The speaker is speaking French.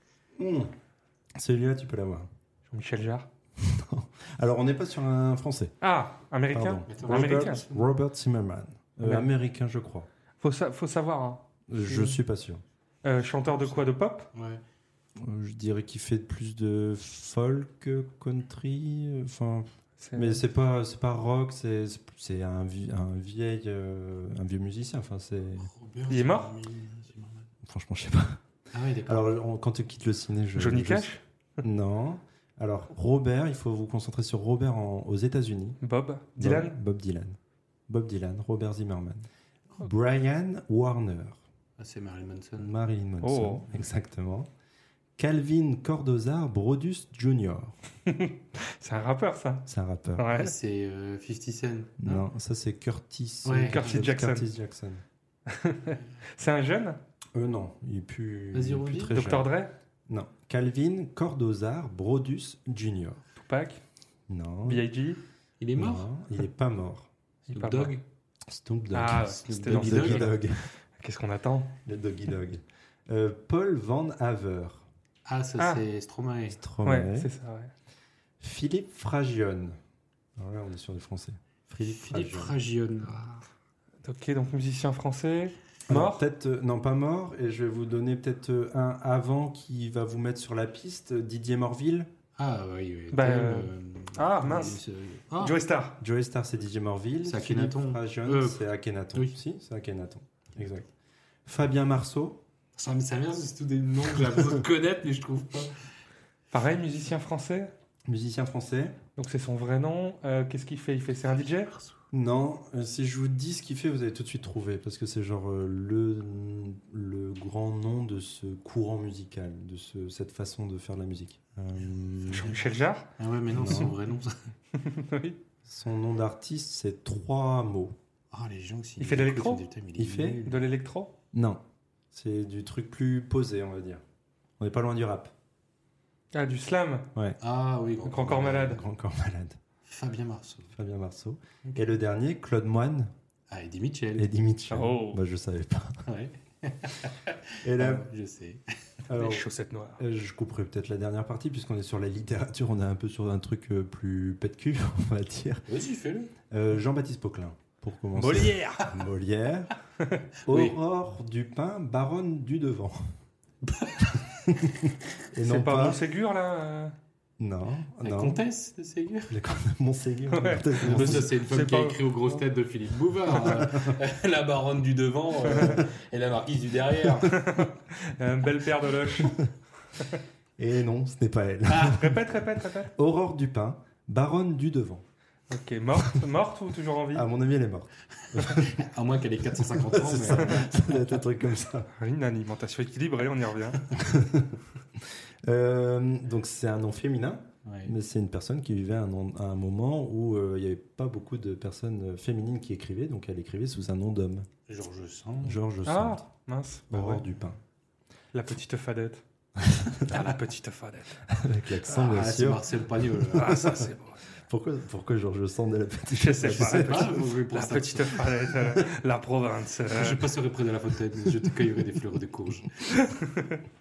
Hmm. Celui-là, tu peux l'avoir. Jean-Michel Jarre. Alors, on n'est pas sur un français. Ah, américain. Pardon. Attends, Américain. Robert, Robert Zimmerman. Euh, Ouais. Américain, je crois. Faut, sa- faut savoir. hein. Je Mm. suis pas sûr. Euh, chanteur de quoi, de pop Ouais. Euh, Je dirais qu'il fait plus de folk, euh, country. euh, Enfin, C'est- mais c'est pas, c'est pas rock. C'est, c'est un, vi- un vieil, euh, un vieux musicien. Enfin, c'est Robert Il est mort Zimmerman. franchement, je sais pas. Ah oui, d'accord. Alors, on- quand tu quittes le ciné, je, Johnny je- Cash, Non. Alors, Robert, il faut vous concentrer sur Robert en- aux États-Unis. Bob, Dylan. Bob, Bob Dylan. Bob Dylan, Robert Zimmerman. Oh. Brian Warner. Ah, c'est Marilyn Manson. Marilyn Manson. Oh. Exactement. Calvin Cordozar Brodus Jr. C'est un rappeur ça. C'est un rappeur. Ouais. Ah, c'est euh, 50 Cent. Non, ça c'est Curtis. Ouais. Curtis Jackson. Curtis Jackson. C'est un jeune, Euh, non, il est plus, Vas-y, il est plus redis. très Dr jeune. Dre, Non, Calvin Cordozar Brodus Jr. Tupac, Non. B.I.G. Il est Non, mort il est pas mort. il est Snoop pas Dogg Snoop Dogg. Ah, Snoop c'était dans Doggy Doggy Doggy Dog. Dog. Dogg. Qu'est-ce qu'on attend Le Doggy Dog. Euh, Paul Van Haver. Ah, ça Ah. c'est Stromae. Stromae. Ouais, c'est ça. ouais. Philippe Fragione. Alors là, on est sur du français. Philippe, Philippe Fragione. Fragione. Ok, donc musicien français, Alors, mort. peut-être, euh, non, pas mort. Et je vais vous donner peut-être euh, un avant qui va vous mettre sur la piste. Didier Morville. Ah oui, oui. Bah, tel, euh, ah, mince. euh, ah, Joey Star. Joey Star, c'est Didier Morville. C'est Philippe Akhenaton. Fragione, Euh, c'est Akhenaton. oui. Si, c'est Akhenaton. Exact. Fabien Marceau. Ça me sert c'est tous des noms que j'ai l'impression de connaître, mais je trouve pas. Pareil, musicien français. Musicien français. Donc c'est son vrai nom. Euh, Qu'est-ce qu'il fait Il fait, c'est un DJ. Non, euh, si je vous dis ce qu'il fait, vous allez tout de suite trouver, parce que c'est genre euh, le, le grand nom de ce courant musical, de ce- cette façon de faire de la musique. Euh, Jean-Michel Jarre. Ah ouais, mais non, c'est Non. son vrai nom. ça. oui. son nom d'artiste, c'est trois mots. Ah, les gens, s'ils Il fait de l'écoutent, l'électro ils disent, putain, mais Il est fait nul. De l'électro. Non, c'est du truc plus posé, on va dire. On n'est pas loin du rap. Ah, du slam. Ah oui, Donc encore malade. Grand corps malade, Fabien Marceau. Fabien Marceau. Et le dernier, Claude Moine, Ah, Eddie Mitchell. Eddie Mitchell. Oh. Bah, je savais pas. Ouais. Et là, Ah, je sais. alors, Les chaussettes noires. Euh, Je couperai peut-être la dernière partie, puisqu'on est sur la littérature, on est un peu sur un truc euh, plus pète cul, on va dire. Vas-y, fais-le. Euh, Jean-Baptiste Poquelin, pour commencer. Molière. Molière. Oui. Aurore Dupin, baronne du devant. Et non C'est pas. pas Montségur là. euh Non, La non. comtesse de Ségur. Le comte de Montségur. Ouais. le comte de Ouais, ça, Montségur. c'est une C'est femme qui pas- a écrit aux grosses têtes de Philippe Bouvard. euh, la baronne du devant euh, et la marquise du derrière. Une euh, belle paire de loches. Et non, ce n'est pas elle. répète, répète, répète. Aurore Dupin, baronne du devant. Ah, Ok, morte, morte ou toujours en vie À mon avis, elle est morte. À moins qu'elle ait 450 ans. C'est mais- euh, ça. ça doit être un truc comme ça. Ah, Une alimentation équilibrée, on y revient. Euh, donc, c'est un nom féminin. Ouais. Mais c'est une personne qui vivait à un, en- à un moment où euh, il n'y avait pas beaucoup de personnes euh, féminines qui écrivaient, donc elle écrivait sous un nom d'homme. Georges Sand. Georges Ah, Sand, mince. Bah Aurore ouais. Dupin. La petite fadette. Ah, la petite fadette. Avec l'accent, bien Ah, c'est sûr. Marcel Pagnol. Ah, ça, c'est beau. Pourquoi, pourquoi Georges Sand est la petite Je sais Je sais pas. pas, vous voulez La prendre ça. petite fadette, euh, la province. euh. Je passerai près de la fontaine, je te cueillerai des fleurs de courge.